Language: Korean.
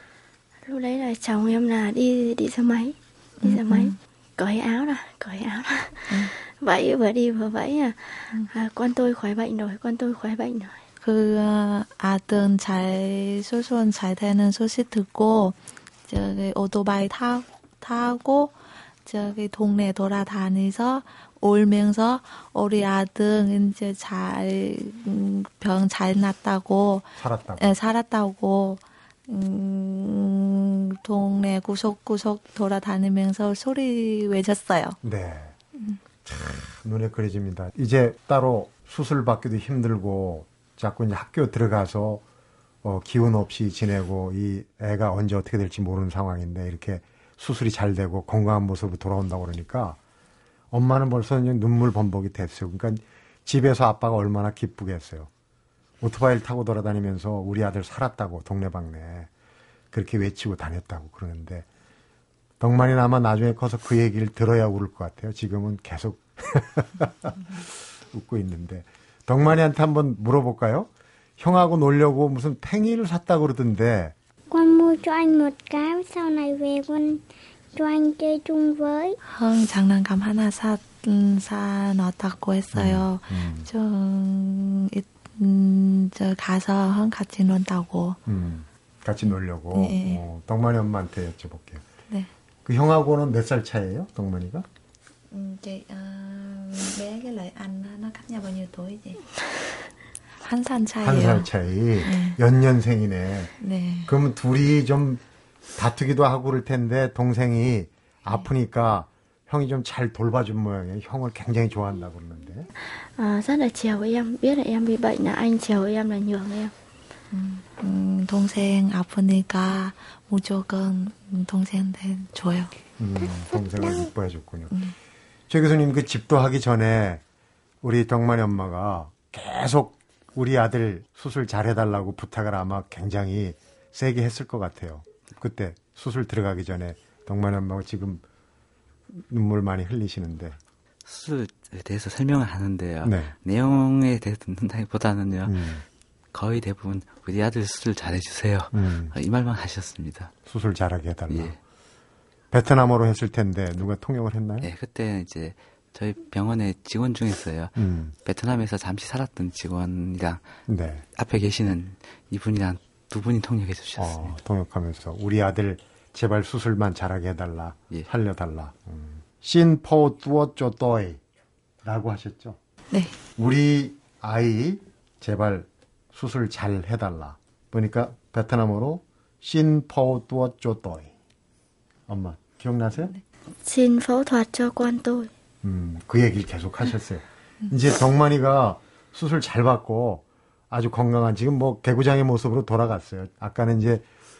lúc đấy là chồng em là đi đi xe máy đi xe máy cởi áo ra cởi áo ra vẫy vừa đi vừa vẫy à, à con tôi khỏi bệnh rồi con tôi khỏi bệnh rồi 그 아들 잘 수술 잘 되는 소식 듣고 저기 오토바이 타, 타고 저기 동네 돌아다니서 울면서 우리 아들 이제 잘 병 잘 났다고 살았다고 네, 살았다고 음, 동네 구석구석 돌아다니면서 소리 외쳤어요. 네. 참 눈에 그려집니다. 이제 따로 수술 받기도 힘들고 자꾸 이제 학교 들어가서 어, 기운 없이 지내고 이 애가 언제 어떻게 될지 모르는 상황인데 이렇게 수술이 잘 되고 건강한 모습으로 돌아온다고 그러니까 엄마는 벌써 이제 눈물 범벅이 됐어요. 그러니까 집에서 아빠가 얼마나 기쁘겠어요. 오토바이를 타고 돌아다니면서 우리 아들 살았다고 동네방네 그렇게 외치고 다녔다고 그러는데 덕만이 아마 나중에 커서 그 얘기를 들어야 울을 것 같아요. 지금은 계속 웃고 있는데 덕만이한테 한번 물어볼까요? 형하고 놀려고 무슨 팽이를 샀다고 그러던데. Con mua cho anh một cái, sau này về con cho anh chơi chung với. 형 장난감 하나 사, 음, 사 넣었다고 했어요. 음, 음. 좀, 음, 저 가서 형 같이 논다고. 음, 같이 놀려고. 네. 어, 덕만이 엄마한테 여쭤볼게요. 네. 그 형하고는 몇 살 차이예요, 덕만이가? 음, chị uh, bé cái lợi anh nó cách nhau bao nhiêu tuổi chị? 한 살 차이요. 한살 차이. 네. 연년생이네. 네. 그러면 둘이 좀 다투기도 하고 그럴 텐데 동생이 아프니까 형이 좀 잘 돌봐준 모양이에요. 형을 굉장히 좋아한다고 그러는데. À, rất là chiều em, biết là em bị bệnh là anh chiều em là nhường em. 음, 음, 동생 아프니까 무조건 동생한테 줘요. 음, 동생을 이뻐해 줬군요. 음. 최 교수님 그 집도하기 전에 우리 덕만이 엄마가 계속 우리 아들 수술 잘해달라고 부탁을 아마 굉장히 세게 했을 것 같아요. 그때 수술 들어가기 전에 덕만이 엄마가 지금 눈물 많이 흘리시는데 수술에 대해서 설명을 하는데요. 네. 내용에 대해서 듣는다기보다는요. 음. 거의 대부분 우리 아들 수술 잘해주세요. 음. 이 말만 하셨습니다. 수술 잘하게 해달라. 예. 베트남어로 했을 텐데 누가 통역을 했나요? 네, 그때 이제 저희 병원의 직원 중에서요. 음. 베트남에서 잠시 살았던 직원이랑 네. 앞에 계시는 이분이랑 두 분이 통역해 주셨습니다. 어, 통역하면서 우리 아들 제발 수술만 잘하게 해달라, 예. 살려달라. 음. 신포 뚜어쪼 또이 라고 하셨죠? 네. 우리 아이 제발 수술 잘 해달라. 보니까 베트남어로 신포 뚜어쪼 또이. 엄마 기억나세요? 네. Xin phẫu thuật cho con tôi. 음, 그 얘기를 계속 하셨어요. 이제 덕만이가 수술 잘 받고 아주 건강한 지금 뭐 개구장의 모습으로 돌아갔어요. 아까는 이제